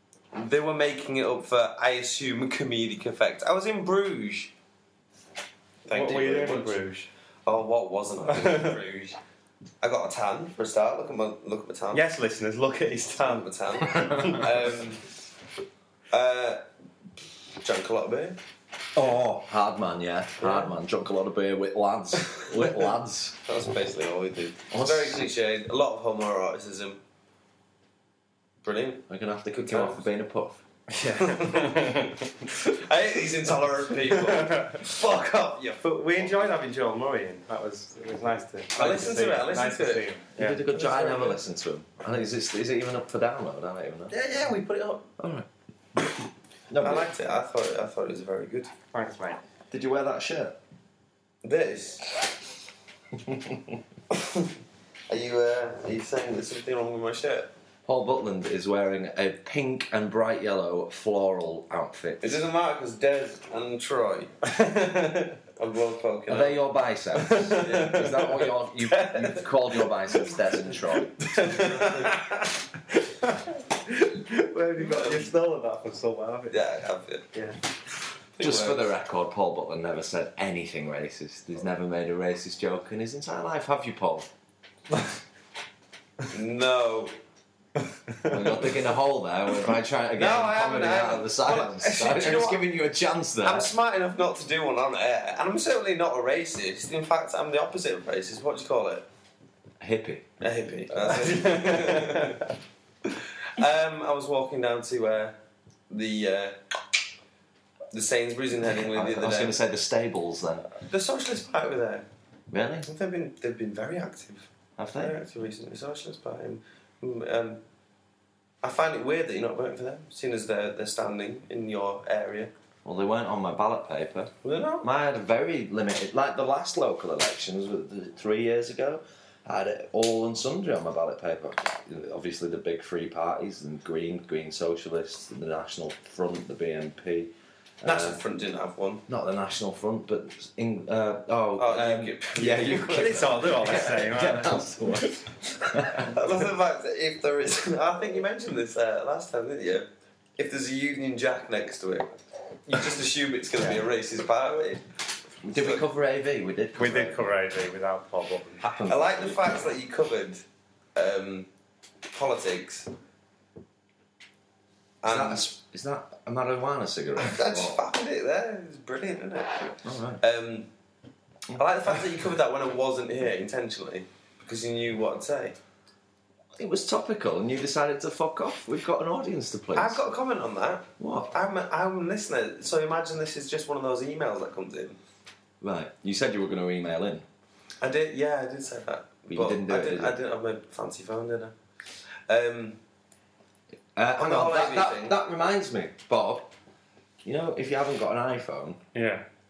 They were making it up for, I assume, comedic effect. I was in Bruges. Thank what you were you very doing in much. Bruges? Oh, what wasn't I doing in Bruges? I got a tan for a start. Look at my look at my tan. Yes, listeners, look at his Look tan. at my tan. um, uh, drank a lot of beer. Oh, hard man, yeah, hard man. Drunk a lot of beer with lads, with lads. That was basically all we did. It was What's- very cliche. A lot of homoeroticism. Brilliant. We're gonna have to kick him off for being a puff. I hate these intolerant people. Fuck off, you. F- But we enjoyed having Joel Murray in. That was it was nice to. nice listened see to it, I him, listened nice to it. see him. You did a Yeah. good job. I never listened to him. I think is it, is it even up for download? I don't even know. yeah, yeah, we put it up. All right. No, I but liked it. I thought I thought it was very good. Thanks, mate. did you wear that shirt? This. are you uh, are you saying there's something wrong with my shirt? Paul Butland is wearing a pink and bright yellow floral outfit. It doesn't matter because Des and Troy are both poking. Are out. they your biceps? Is that what you're, you, you've called your biceps, Des and Troy? Where have you got? You stolen that from somewhere, haven't you? Yeah, I have it. Yeah. Just for works. the record, Paul Butler never said anything racist. He's never made a racist joke in his entire life, have you, Paul? No. Well, you're digging a hole there by trying to get No, I comedy haven't, I out of haven't. the silence. Well, I was do you know what? giving you a chance there. I'm smart enough not to do one on air, and I'm certainly not a racist. In fact, I'm the opposite of racist. What do you call it? Hippie. A hippie. That's it. um, I was walking down to uh, the uh, the Sainsbury's in I, Headingley I the was other going day. to say the stables then. The Socialist Party were there. Really? They've been they've been very active. Have Very they? active recently. Socialist Party. and, mm, Um, I find it weird that you're not voting for them, seeing as they're they're standing in your area. Well, they weren't on my ballot paper. Were they not? I had a very limited, like the last local elections were the- three years ago. I had it all and sundry on my ballot paper. Obviously, the big three parties: the Green, Green Socialists, the National Front, the BNP. National Uh, Front didn't have one. not the National Front, but in, uh, oh, Oh, um, UKIP. yeah, UKIP. It's all they're all the same, Yeah, aren't they? that's the one. That's the fact that if there is, I think you mentioned this uh, last time, didn't you? If there's a Union Jack next to it, you just assume it's going to be a racist party. did we cover AV? We did. Cover We did AV. cover AV without Paul Butler. Happened. I like the fact that you covered um, politics. Is that, a, And s- is that a marijuana cigarette? I just Or- found it there. It's brilliant, isn't it? all right. Um, I like the fact that you covered that when I wasn't here intentionally because you knew what I'd say. It was topical, and you decided to fuck off. We've got an audience to please. I've got a comment on that. what? I'm a, I'm a listener, so imagine this is just one of those emails that comes in. Right. You said you were going to email in. I did, yeah, I did say that. But you didn't do I it, Didn't, did you? I didn't have my fancy phone, did I? Um, Uh, On hang the on, whole that, AV that, thing. that reminds me, Bob. You know, if you haven't got an iPhone, Yeah,